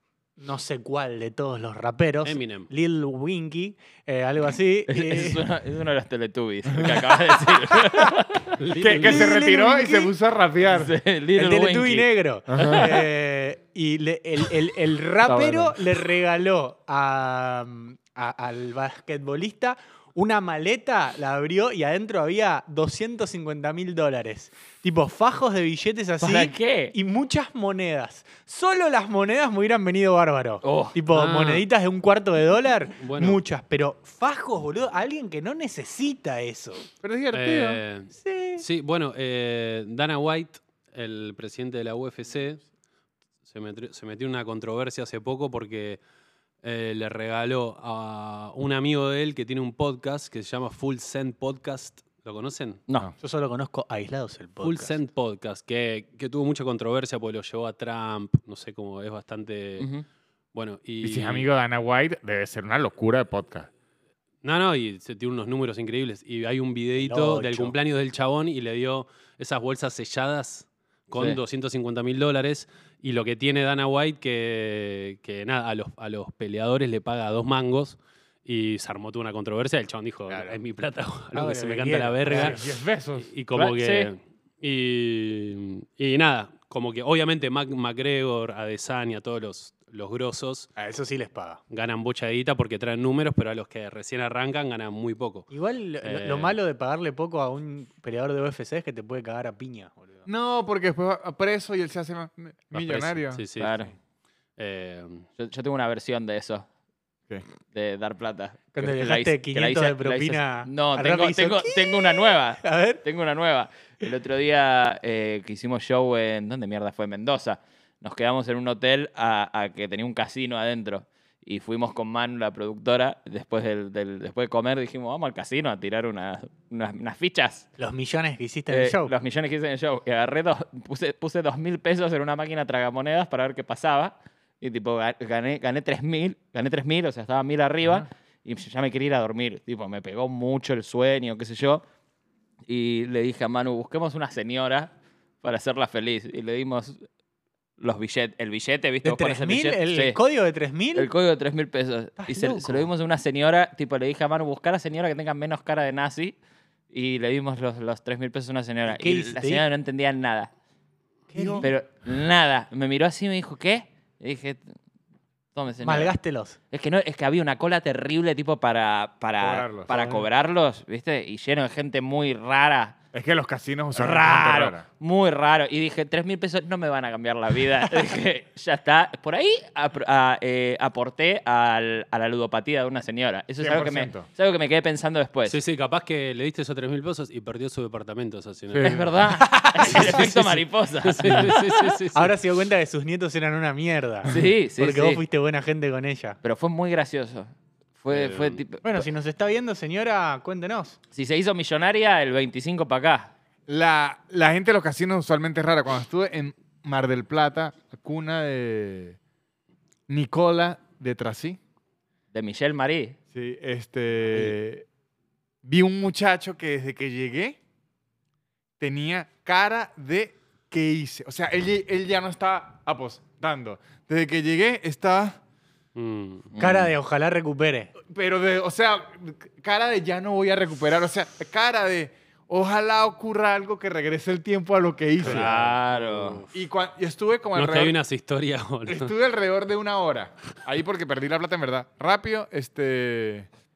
no sé cuál de todos los raperos, Eminem. Lil Winky, eh, algo así. eh, Es, es uno, es uno de los Teletubbies que acabas de decir. Que, que se retiró y se puso a rapear. Sí, El Little Teletubby Winky. negro. Eh, y le- el, el- el rapero le regaló a, a- al basquetbolista una maleta, la abrió y adentro había 250 mil dólares. Tipo fajos de billetes así. ¿Para qué? Y muchas monedas. Solo las monedas me hubieran venido bárbaro. Oh. tipo Ah. moneditas de un cuarto de dólar. Bueno. Muchas. Pero fajos, boludo. Alguien que no necesita eso. Pero es divertido. Eh, Sí. sí, bueno, eh, Dana White, el presidente de la UFC, se metió, se metió en una controversia hace poco porque eh, le regaló a un amigo de él que tiene un podcast que se llama Full Send Podcast. ¿Lo conocen? No. Yo solo conozco aislados el Full podcast. Send Podcast, que, que tuvo mucha controversia porque lo llevó a Trump, no sé cómo es bastante. Ujú. Bueno, y. Y si es amigo de Ana White, debe ser una locura de podcast. No, no, y se tiene unos números increíbles. Y hay un El videito del ocho. cumpleaños del chabón y le dio esas bolsas selladas con Sí. 250 mil dólares. Y lo que tiene Dana White, que, que nada, a los, a los peleadores le paga dos mangos. Y se armó toda una controversia. El chabón dijo: Claro. Es mi plata, lo Ahora que se me me canta la quiero". verga. 10 besos. Y como Right, que. Y, y nada, como que obviamente Mac, McGregor, Adesanya, todos los, los grosos A Ah, eso sí les paga. ganan bochadita porque traen números, pero a los que recién arrancan ganan muy poco. Igual lo, lo- lo Eh. malo de pagarle poco a un peleador de UFC es que te puede cagar a piña, boludo. No, porque después va a preso y él se hace ma- millonario. Sí, sí. Claro. Eh, Yo, yo tengo una versión de eso. ¿Qué? De dar plata. Cuando Que- le que la dejaste hice- que la 500 de hice- la hice- propina No, al tengo, Rappi, hizo, tengo, "¿Qué?". tengo una nueva. A ver. Tengo una nueva. El otro día eh, que hicimos show en. ¿Dónde mierda fue? Mendoza. Nos quedamos en un hotel a, a que tenía un casino adentro. Y fuimos con Manu, la productora, después, del, del- después de comer dijimos, vamos al casino a tirar unas, unas, unas fichas. Los millones que hiciste en Eh, el show. Los millones que hice en el show. Y agarré dos, puse, puse dos mil pesos en una máquina tragamonedas para ver qué pasaba. Y tipo, ga- gané, gané tres mil, gané tres mil, o sea, estaba mil arriba. Y yo ya me quería ir a dormir. Tipo, me pegó mucho el sueño, qué sé yo. Y le dije a Manu, busquemos una señora para hacerla feliz. Y le dimos los billetes, el billete, ¿viste? ¿De Vos pones 3.000? billete. ¿El Sí. códio de 3.000? El código de 3 mil pesos. Y se, se loco. lo dimos a una señora, tipo, le dije a Manu, buscar a señora que tenga menos cara de nazi. Y le dimos los, los 3 mil pesos a una señora. ¿Y qué Y hiciste la ahí? señora no entendía nada. ¿Qué digo? Pero nada. Me miró así y me dijo, ¿qué? Y dije, tome señora. Malgástelos. Es que, no, es que había una cola terrible, tipo, para, para, Cobrarlos. para cobrarlos, ¿viste? Y lleno de gente muy rara. Es que los casinos son Raro, gente rara. muy raro. Y dije, tres mil pesos no me van a cambiar la vida. dije, ya está. Por ahí apr- a- eh, aporté al- a la ludopatía de una señora. Eso es algo, que me, 100%. es algo que me quedé pensando después. Sí, sí, capaz que le diste esos 3 mil pesos y perdió su departamento esa señora. Es verdad. Es el efecto mariposa. Sí, sí, sí, sí, sí. Ahora se dio cuenta que sus nietos eran una mierda. Sí, sí, Porque sí. vos fuiste buena gente con ella. Pero fue muy gracioso. Fue, Pero- fue tipo- Bueno, si nos está viendo, señora, cuéntenos. si se hizo millonaria, el 25 para acá. La, la gente de los casinos usualmente es rara. Cuando estuve en Mar del Plata, cuna de Nicola de Trasí, De Michelle Marí. sí, este, vi un muchacho que desde que llegué tenía cara de ¿qué hice? O sea, él, ye- él ya no estaba apostando. Desde que llegué estaba, Mm. Cara de ojalá recupere. pero de, o sea, cara de ya no voy a recuperar. O sea, cara de ojalá ocurra algo que regrese el tiempo a lo que hice. Mm. Claro. Y, cuan- y estuve como No es que hay alrededor- unas historias, boludo. Estuve alrededor de una hora. Ahí porque perdí la plata, en verdad. Rápido, este.